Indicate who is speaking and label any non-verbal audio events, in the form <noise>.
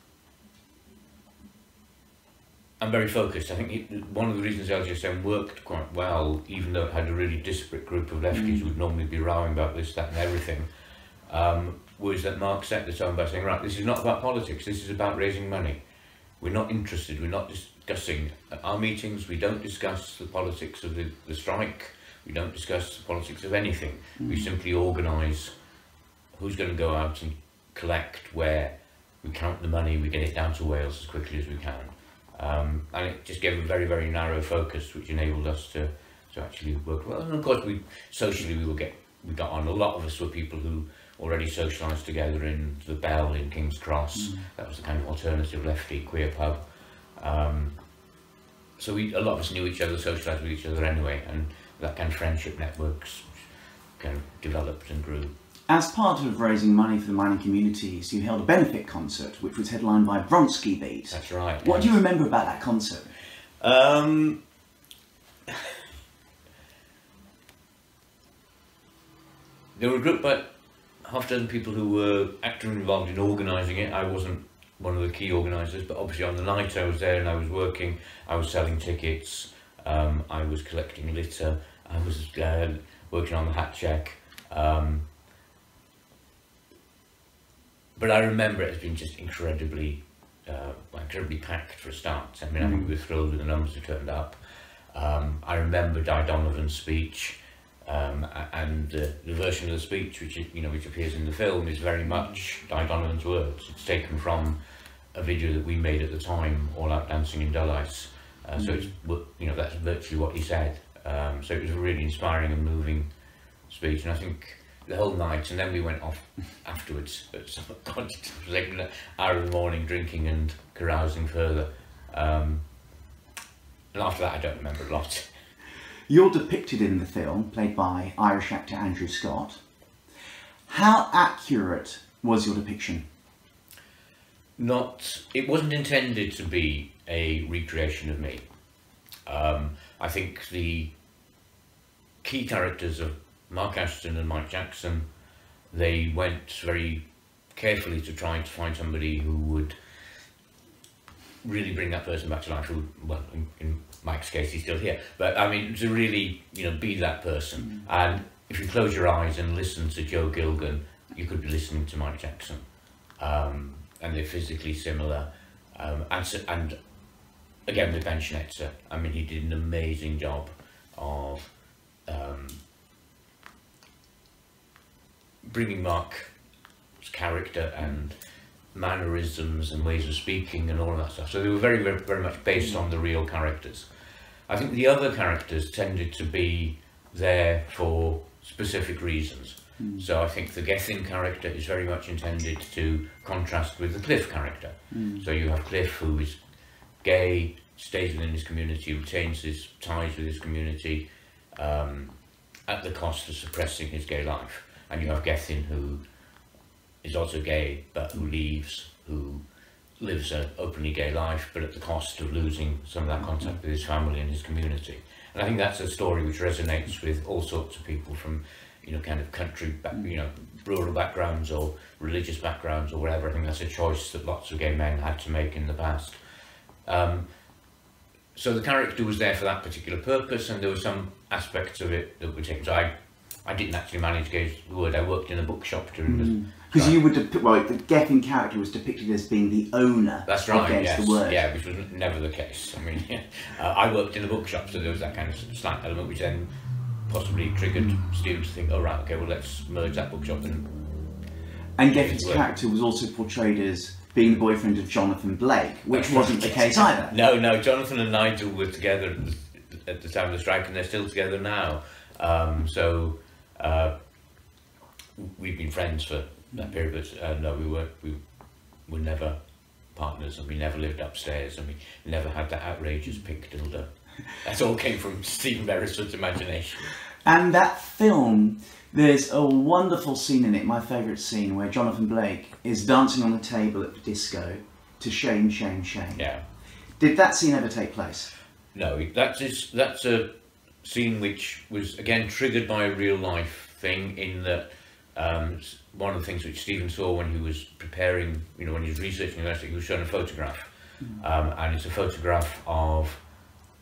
Speaker 1: I'm very focused. I think it, one of the reasons LGSM worked quite well, even though it had a really disparate group of lefties mm. who would normally be rowing about this, that and everything, um, was that Mark set the tone by saying, right, this is not about politics, this is about raising money. We're not interested, we're not discussing at our meetings, we don't discuss the politics of the, the strike, we don't discuss the politics of anything. Mm. We simply organise who's going to go out and collect where, we count the money, we get it down to Wales as quickly as we can Um, and it just gave a very, very narrow focus, which enabled us to, to actually work well. And of course, we socially we will get we got on. A lot of us were people who already socialised together in the Bell in King's Cross.
Speaker 2: Mm.
Speaker 1: That was the kind of alternative lefty queer pub. Um, so we a lot of us knew each other, socialised with each other anyway, and that kind of friendship networks kind of developed and grew.
Speaker 2: As part of raising money for the mining communities, you held a benefit concert, which was headlined by Bronski Beat.
Speaker 1: That's right.
Speaker 2: What
Speaker 1: yes.
Speaker 2: do you remember about that concert?
Speaker 1: Um, <laughs> there were a group about half a dozen people who were actively involved in organising it. I wasn't one of the key organisers, but obviously on the night I was there and I was working, I was selling tickets, um, I was collecting litter, I was uh, working on the hat check. Um, but I remember it as being just incredibly, uh, incredibly packed for a start. I mean, I think we were thrilled with the numbers that turned up. Um, I remember Dai Donovan's speech, um, and uh, the version of the speech, which you know, which appears in the film, is very much Dai Donovan's words. It's taken from a video that we made at the time, All Out Dancing in Dulais. Uh, So it's you know that's virtually what he said. Um, so it was a really inspiring and moving speech, and I think the whole night, and then we went off afterwards. At some point, it was like an hour of the morning, drinking and carousing further. Um, and after that, I don't remember a lot.
Speaker 2: You're depicted in the film, played by Irish actor Andrew Scott. How accurate was your depiction?
Speaker 1: Not, it wasn't intended to be a recreation of me. Um, I think the key characters of Mark Ashton and Mike Jackson, they went very carefully to try to find somebody who would really bring that person back to life. Who, well, in, in Mike's case, he's still here, but I mean to really, you know, be that person. And if you close your eyes and listen to Joe Gilgun, you could be listening to Mike Jackson. Um, and they're physically similar. Um, and, and again with Ben Schnetzer, I mean, he did an amazing job of um, bringing Mark's character and mannerisms and ways of speaking and all of that stuff. So they were very, very, very much based on the real characters. I think the other characters tended to be there for specific reasons. So I think the Gethin character is very much intended to contrast with the Cliff character. So you have Cliff who is gay, stays within his community, retains his ties with his community um, at the cost of suppressing his gay life. And you have Gethin who is also gay but who leaves, who lives an openly gay life but at the cost of losing some of that contact with his family and his community. And I think that's a story which resonates with all sorts of people from, you know, kind of country, back, you know, rural backgrounds or religious backgrounds or whatever. I think that's a choice that lots of gay men had to make in the past. Um, so the character was there for that particular purpose, and there were some aspects of it that were taken. So I, I didn't actually manage to the word. I worked in a bookshop during the.
Speaker 2: Because you were depi- well, the Gethin character was depicted as being the owner
Speaker 1: That's right.
Speaker 2: against
Speaker 1: Yes. Yeah, which was never the case. I mean, <laughs> uh, I worked in a bookshop, so there was that kind of slight element, which then possibly triggered students to think, "Oh right, okay, well let's merge that bookshop and
Speaker 2: And
Speaker 1: Well-
Speaker 2: character was also portrayed as being the boyfriend of Jonathan Blake, which wasn't the case either. <laughs>
Speaker 1: No, no. Jonathan and Nigel were together at the- at the time of the strike, and they're still together now. Um, so uh, we've been friends for that period, but uh, no, we were we were never partners, and we never lived upstairs, and we never had that outrageous pink dildo. That all came from Stephen Beresford's imagination.
Speaker 2: And that film, there's a wonderful scene in it, my favourite scene, where Jonathan Blake is dancing on the table at the disco to Shame, Shame, Shame.
Speaker 1: Yeah.
Speaker 2: Did that scene ever take place?
Speaker 1: No, that's is, that's a scene which was again triggered by a real life thing. In that, um, one of the things which Stephen saw when he was preparing, you know, when he was researching the recipe, he was shown a photograph, um, and it's a photograph of